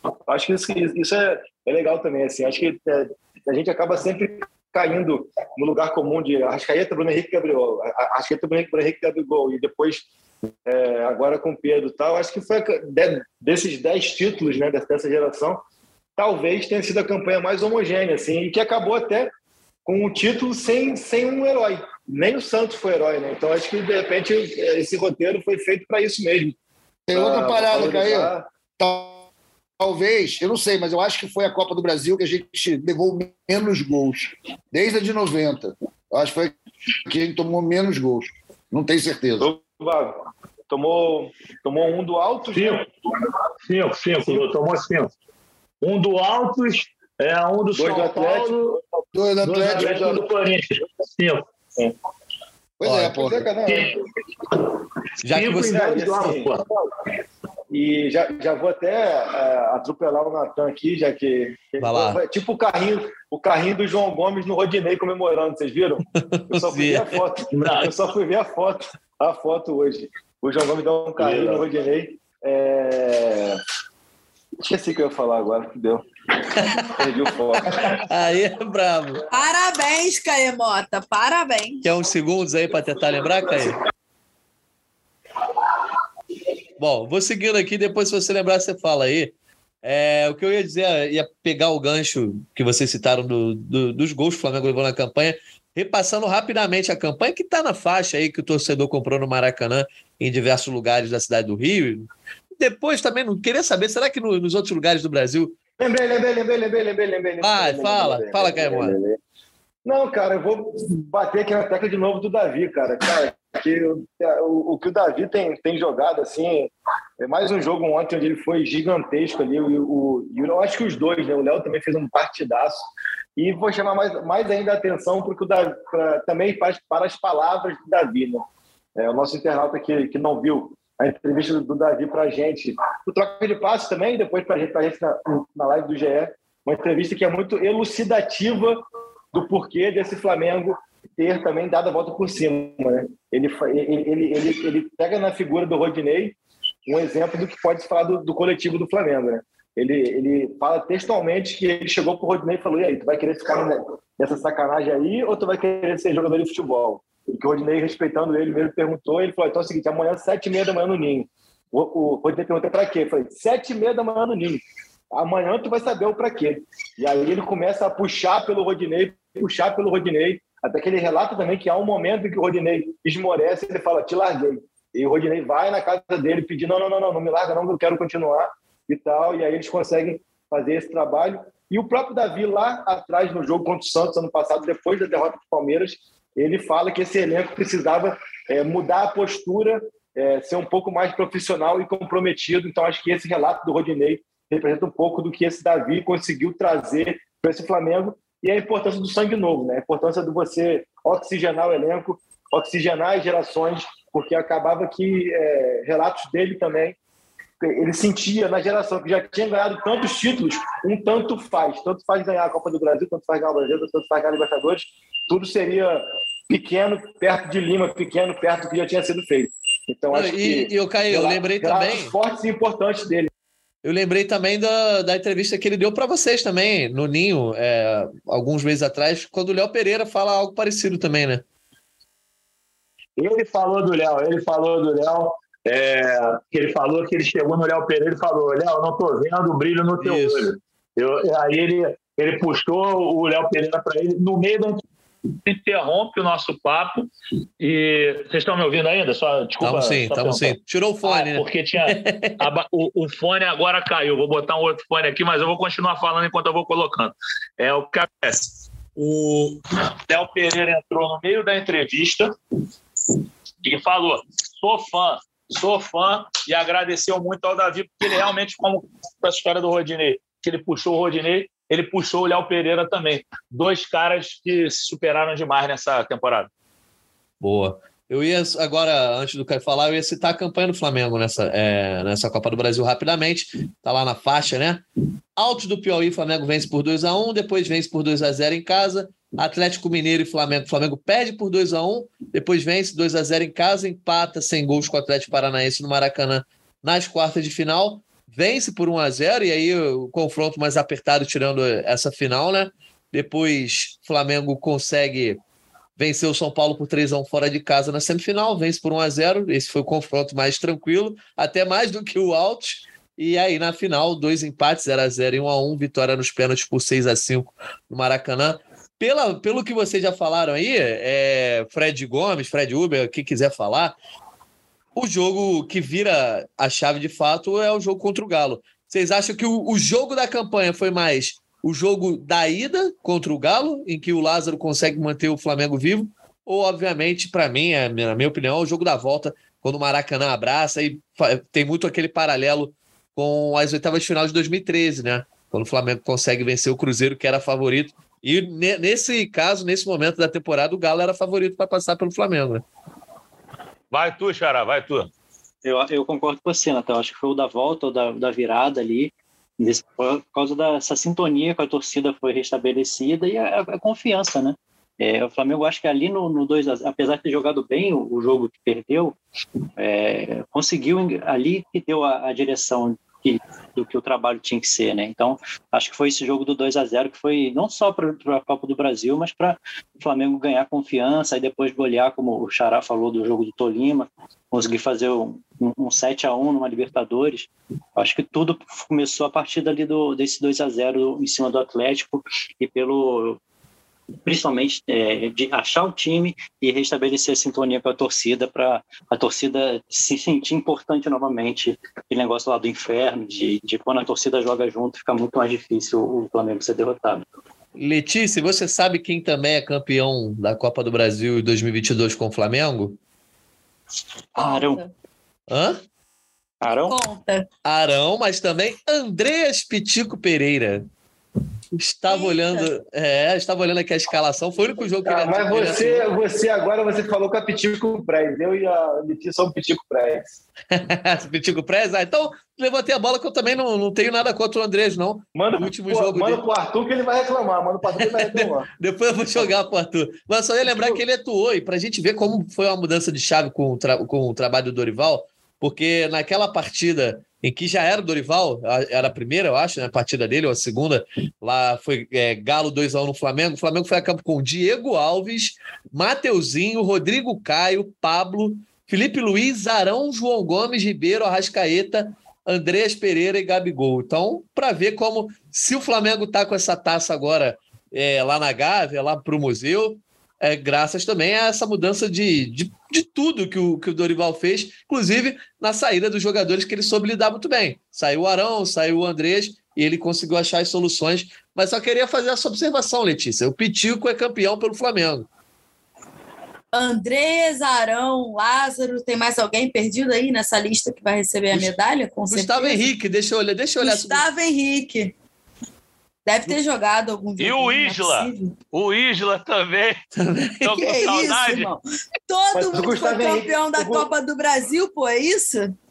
Acho que isso, isso é, é legal também. Assim. Acho que é, a gente acaba sempre caindo no lugar comum de Arrascaeta, Bruno Henrique Gabriel, Arrascaeta, Bruno Henrique Gabriel, e depois é, agora com o Pedro tal. Acho que foi desses dez títulos né, dessa geração, talvez tenha sido a campanha mais homogênea, assim, e que acabou até com um título sem, sem um herói. Nem o Santos foi herói, né? Então acho que de repente esse roteiro foi feito para isso mesmo. Tem outra parada, Caio. Talvez, eu não sei, mas eu acho que foi a Copa do Brasil que a gente levou menos gols. Desde a de 90. Eu acho que foi que a gente tomou menos gols. Não tenho certeza. Tomou, tomou um do Altos? Cinco. Cinco, cinco. Tomou cinco. Um do Altos, é um do dois São do Atlético, Paulo, dois do Atlético, dois do, Atlético, do Corinthians. Cinco. Pois Olha, é, pô. É, já que você... Assim, e já, já vou até uh, atropelar o Natan aqui, já que. Vai lá. Tipo o carrinho, o carrinho do João Gomes no Rodinei comemorando, vocês viram? Eu só fui ver a foto. Eu só fui ver a foto, a foto hoje. O João Gomes dá um carrinho no Rodinei. É... Esqueci o que eu ia falar agora, deu. Perdi o foco. Aí é bravo. Parabéns, Caemota, parabéns. Quer uns segundos aí para tentar lembrar, Caê? Bom, vou seguindo aqui, depois se você lembrar, você fala aí. É, o que eu ia dizer, ia pegar o gancho que vocês citaram do, do, dos gols que o Flamengo levou na campanha, repassando rapidamente a campanha que está na faixa aí que o torcedor comprou no Maracanã em diversos lugares da cidade do Rio. Depois também não queria saber, será que no, nos outros lugares do Brasil Lembrei, lembrei, lembrei, lembrei, lembrei, lembrei. Vai, fala, fala, Caimon. Não, cara, eu vou bater aqui na tecla de novo do Davi, cara. Cara, que o, o, o, que o Davi tem, tem jogado, assim, é mais um jogo ontem onde ele foi gigantesco ali. O, o, eu acho que os dois, né? O Léo também fez um partidaço. E vou chamar mais, mais ainda a atenção porque o Davi, pra, também faz para as palavras do Davi, né? É, o nosso internauta que, que não viu a entrevista do Davi para a gente, o troca de passos também, depois para a gente, gente na, na live do GE, uma entrevista que é muito elucidativa do porquê desse Flamengo ter também dado a volta por cima. Né? Ele, ele, ele, ele, pega na figura do Rodinei um exemplo do que pode se falar do, do coletivo do Flamengo. Né? Ele, ele fala textualmente que ele chegou para o Rodinei e falou: e aí, tu vai querer ficar nessa sacanagem aí ou tu vai querer ser jogador de futebol? Que o Rodinei, respeitando ele mesmo, perguntou. Ele falou: então é o seguinte, amanhã, sete e meia da manhã no Ninho. O, o Rodinei perguntou: para quê? Eu falei: sete e meia da manhã no Ninho. Amanhã tu vai saber o para quê. E aí ele começa a puxar pelo Rodinei, puxar pelo Rodinei, até que ele relata também que há um momento em que o Rodinei esmorece, ele fala: te larguei. E o Rodinei vai na casa dele pedir: não, não, não, não, não me larga, não, eu quero continuar e tal. E aí eles conseguem fazer esse trabalho. E o próprio Davi, lá atrás, no jogo contra o Santos, ano passado, depois da derrota do Palmeiras, ele fala que esse elenco precisava é, mudar a postura, é, ser um pouco mais profissional e comprometido. Então, acho que esse relato do Rodinei representa um pouco do que esse Davi conseguiu trazer para esse Flamengo e a importância do sangue novo, né? a importância de você oxigenar o elenco, oxigenar as gerações porque acabava que é, relatos dele também ele sentia na geração que já tinha ganhado tantos títulos, um tanto faz. Tanto faz ganhar a Copa do Brasil, tanto faz ganhar o Brasil, tanto faz ganhar a Libertadores. Tudo seria pequeno perto de Lima, pequeno perto do que já tinha sido feito. Então, acho e, que. E eu, Caio, eu lembrei também. fortes e importantes dele. Eu lembrei também da, da entrevista que ele deu para vocês também, no Ninho, é, alguns meses atrás, quando o Léo Pereira fala algo parecido também, né? Ele falou do Léo, ele falou do Léo. É, que ele falou que ele chegou no Léo Pereira e falou: Léo, não tô vendo o brilho no teu Isso. olho. Eu, aí ele, ele puxou o Léo Pereira para ele no meio da interrompe o nosso papo e vocês estão me ouvindo ainda? Só desculpa. Estamos sim, estamos sim. Tirou o fone, ah, né? Porque tinha a, o, o, fone agora caiu. Vou botar um outro fone aqui, mas eu vou continuar falando enquanto eu vou colocando. É o que acontece. O Léo Pereira entrou no meio da entrevista e falou: "Sou fã, sou fã e agradeceu muito ao Davi, porque ele realmente, como a história do Rodinei, que ele puxou o Rodinei, ele puxou o Léo Pereira também. Dois caras que se superaram demais nessa temporada. Boa. Eu ia agora, antes do Caio falar, eu ia citar a campanha do Flamengo nessa, é, nessa Copa do Brasil rapidamente. Tá lá na faixa, né? Altos do Piauí, Flamengo vence por 2 a 1 depois vence por 2 a 0 em casa. Atlético Mineiro e Flamengo. Flamengo perde por 2 a 1 depois vence 2 a 0 em casa, empata sem gols com o Atlético Paranaense no Maracanã nas quartas de final. Vence por 1 a 0 e aí o confronto mais apertado tirando essa final, né? Depois Flamengo consegue vencer o São Paulo por 3 a 1 fora de casa na semifinal, vence por 1 a 0. Esse foi o confronto mais tranquilo, até mais do que o Altos. E aí, na final, dois empates, 0 a 0 e 1 a 1 vitória nos pênaltis por 6 a 5 no Maracanã pela, pelo que vocês já falaram aí, é, Fred Gomes, Fred Uber, quem quiser falar, o jogo que vira a chave de fato é o jogo contra o Galo. Vocês acham que o, o jogo da campanha foi mais o jogo da ida contra o Galo, em que o Lázaro consegue manter o Flamengo vivo? Ou, obviamente, para mim, é, na minha opinião, é o jogo da volta, quando o Maracanã abraça e tem muito aquele paralelo com as oitavas de final de 2013, né? Quando o Flamengo consegue vencer o Cruzeiro, que era favorito, e nesse caso, nesse momento da temporada, o Galo era favorito para passar pelo Flamengo. Né? Vai tu, Xará, vai tu. Eu, eu concordo com você, Natal. Acho que foi o da volta ou da, da virada ali. Por causa dessa sintonia com a torcida foi restabelecida e a, a confiança, né? É, o Flamengo acho que ali no, no 2 a, apesar de ter jogado bem o, o jogo que perdeu, é, conseguiu ali que deu a, a direção que, do que o trabalho tinha que ser, né? Então, acho que foi esse jogo do 2 a 0 que foi não só para a Copa do Brasil, mas para o Flamengo ganhar confiança e depois golear, como o Xará falou do jogo do Tolima, conseguir fazer um, um 7 a 1 numa Libertadores. Acho que tudo começou a partir dali do, desse 2 a 0 em cima do Atlético e pelo principalmente é, de achar o time e restabelecer a sintonia com a torcida para a torcida se sentir importante novamente. Aquele negócio lá do inferno, de, de quando a torcida joga junto, fica muito mais difícil o Flamengo ser derrotado. Letícia, você sabe quem também é campeão da Copa do Brasil 2022 com o Flamengo? Arão. Hã? Arão? Conta. Arão, mas também Andreas Pitico Pereira. Estava Eita. olhando, é, estava olhando aqui a escalação. Foi o único jogo que ah, ele Mas você, você agora você falou com a Pitico Prez. Eu e a Letícia somos Pitico Prez. Pitico Prez? Ah, então levantei a bola que eu também não, não tenho nada contra o Andrés, não. Manda, o último pô, jogo manda dele. pro Arthur que ele vai reclamar. Manda pro Arthur que ele vai reclamar. Depois eu vou jogar pro Arthur. Mas só ia lembrar que ele atuou e para a gente ver como foi uma mudança de chave com o, tra com o trabalho do Dorival, porque naquela partida em que já era o Dorival, era a primeira, eu acho, né, a partida dele, ou a segunda, lá foi é, Galo 2x1 no Flamengo. O Flamengo foi a campo com Diego Alves, Mateuzinho, Rodrigo Caio, Pablo, Felipe Luiz, Arão, João Gomes, Ribeiro, Arrascaeta, Andreas Pereira e Gabigol. Então, para ver como, se o Flamengo está com essa taça agora é, lá na Gávea, lá para o museu, é, graças também a essa mudança de, de, de, tudo que o, que o Dorival fez, inclusive na saída dos jogadores que ele soube lidar muito bem. Saiu o Arão, saiu o Andrés e ele conseguiu achar as soluções. Mas só queria fazer essa observação, Letícia. O Pitico é campeão pelo Flamengo. Andrés, Arão, Lázaro, tem mais alguém perdido aí nessa lista que vai receber a medalha? Com Gustavo certeza. Henrique, deixa eu olhar. Deixa eu olhar Gustavo Henrique. Deve ter jogado algum E o é Isla. o Isla também. Tô com saudade. Isso, Todo Mas o mundo foi Gustavo Henrique- campeão da o Gu- Copa do Brasil, pô, é isso?